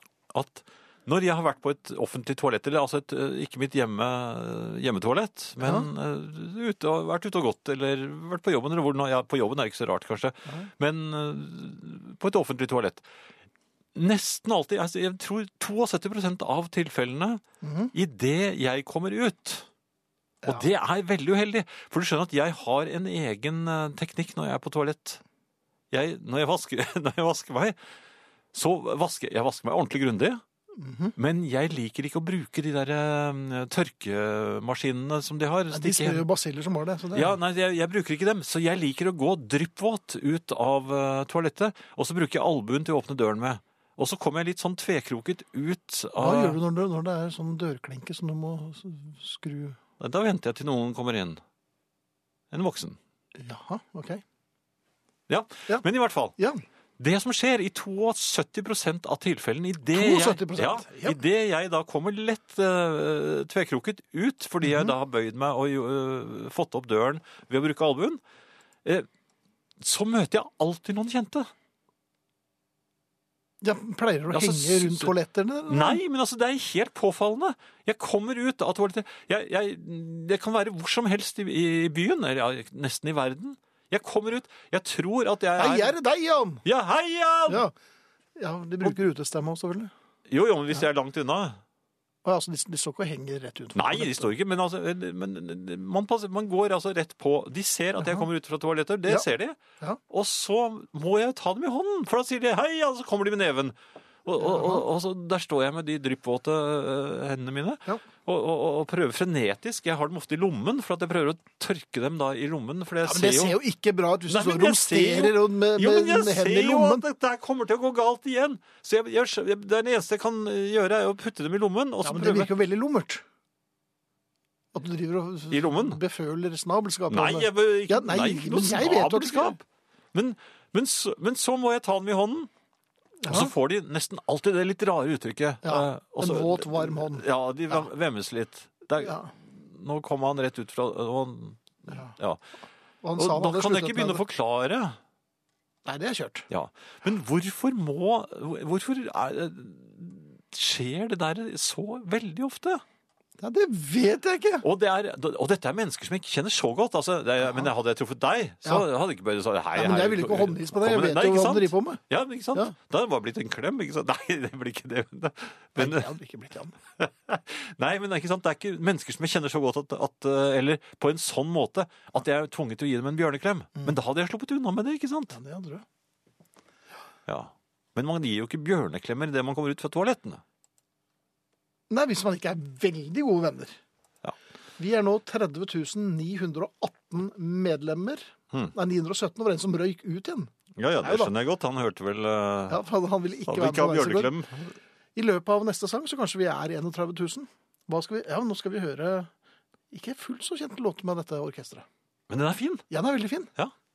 at Når jeg har vært på et offentlig toalett, eller altså et, eh, ikke mitt hjemme, hjemmetoalett, men eh, ute, og- vært ute og gått, eller vært på jobben, eller hvor, nå- ja, på jobben er ikke så rart kanskje, men eh, på et offentlig toalett. Nesten alltid, altså, jeg tror 72 av tilfellene, i det jeg kommer ut, og det er veldig uheldig, for du skjønner at jeg har en egen eh, teknikk når jeg er på toalett. Jeg, når, jeg vasker, når jeg vasker meg, så vasker jeg vasker meg ordentlig grundig, Mhm. men jeg liker ikke å bruke de der eh, tørkemaskinene som de har. Nei, De Stikke- spør jo basiller som var det. Så det ja, nei, jeg, jeg bruker ikke dem, så jeg liker å gå dryppvåt ut av eh, toalettet, og så bruker jeg albuen til å åpne døren med. Og så kommer jeg litt sånn tvekroket ut Hva av... gjør du når, du når det er sånn dørklinke som du må s- skru Da venter jeg til noen kommer inn. En voksen. Jaha, OK. Ja, Ja. men i hvert fall. Ja. Det som skjer i 72 av tilfellene i det, 72%? jeg, ja, Ja. i det jeg da kommer lett eh, tvekroket ut, fordi Mhm. jeg da har bøyd meg og eh, fått opp døren ved å bruke albuen, eh, så møter jeg alltid noen kjente. Ja, pleier du å Ja, så henge rundt s- toalettene? eller? Nei, men altså, det er helt påfallende. Jeg kommer ut av toalettet. Jeg, jeg, det kan være hvor som helst i, i byen, eller ja, nesten i verden. Jeg kommer ut. Jeg tror at jeg er... Hei, er det deg, Jan? Ja, hei, Jan! Ja. ja de bruker utestemme også, selvfølgelig. Jo, jo, men hvis jeg er langt unna. Å, Altså, de, de står ikke og henger rett ut. Nei, de står ikke, men, altså, men man, passer, man går altså rett på. De ser at jeg kommer ut fra toalettet, det Ja. ser de. Ja. Og så må jeg ta dem i hånden, for da sier de hei, og så kommer de med neven. Og, og, og, og så der står jeg med de dryppvåte øh, hendene mine Ja. og, og, og prøver frenetisk. Jeg har dem ofte i lommen, for at jeg prøver å tørke dem da i lommen. For jeg Ja, men det ser jo ser jo ikke bra ut hvis Nei, du står men og jeg ser romsterer jo- og med, jo, med, men jeg med ser hendene i jo at lommen. dette her kommer til å gå galt igjen. Så jeg, jeg, skjø- jeg, det er det eneste jeg kan eh, gjøre, er å putte dem i lommen. Og Ja, så men det prøve virker jo veldig lummert. At du driver og I lommen? beføler snabelskapet. Nei, jeg, bør ikke, Ja, nei, nei, ikke noe men jeg vet jo at du skal- snabelskap. Men, men, så, men så må jeg ta dem i hånden. Og så Ja. får de nesten alltid det litt rare uttrykket. Ja, Eh, og en så- våt, varm hånd. Ja, de vem- vemmes litt. Det er, ja. Nå kom han rett ut fra og han, Ja. ja. Og han Og sa han da hadde kan jeg sluttet ikke begynne med å forklare. det. Nei, det er kjørt. Ja. Men hvorfor må Hvorfor er, eh, skjer det der så veldig ofte? Ja, det vet jeg ikke. Og, det er, og dette er mennesker som jeg ikke kjenner så godt. Altså, det er, Men hadde jeg truffet deg, så hadde jeg ikke bøyd sagt hei. Ja, men hei, jeg vil ikke kom- håndhilse på deg. kom Jeg med- vet Nei, jo ikke hva du sant? driver på med. Ja, men ikke sant? Ja. Da hadde det bare blitt en klem, ikke sant? Nei, det blir ikke det. Men, Nei, det men, hadde ikke blitt han. nei, men ikke sant? det er ikke mennesker som jeg kjenner så godt, at, at, eh, eller på en sånn måte, at jeg er tvunget til å gi dem en bjørneklem. Mm. Men da hadde jeg sluppet unna med det, ikke sant? Ja, det hadde du. Ja. Men man gir jo ikke bjørneklemmer idet man kommer ut fra toalettene. Nei, hvis man ikke er veldig gode venner. Ja. Vi er nå 30 918 medlemmer. Hmm. Nei, 917 var en som røyk ut igjen. Ja, ja, det Neida. skjønner jeg godt. Han hørte vel Ja, for han- han ville eh, ikke være med. på Venstre Gang. I løpet av neste sang så kanskje vi er 31 000. Hva skal vi? Ja, nå skal vi høre ikke fullt så kjent låt med dette orkesteret. Men den er fin. Ja, den er veldig fin. Ja.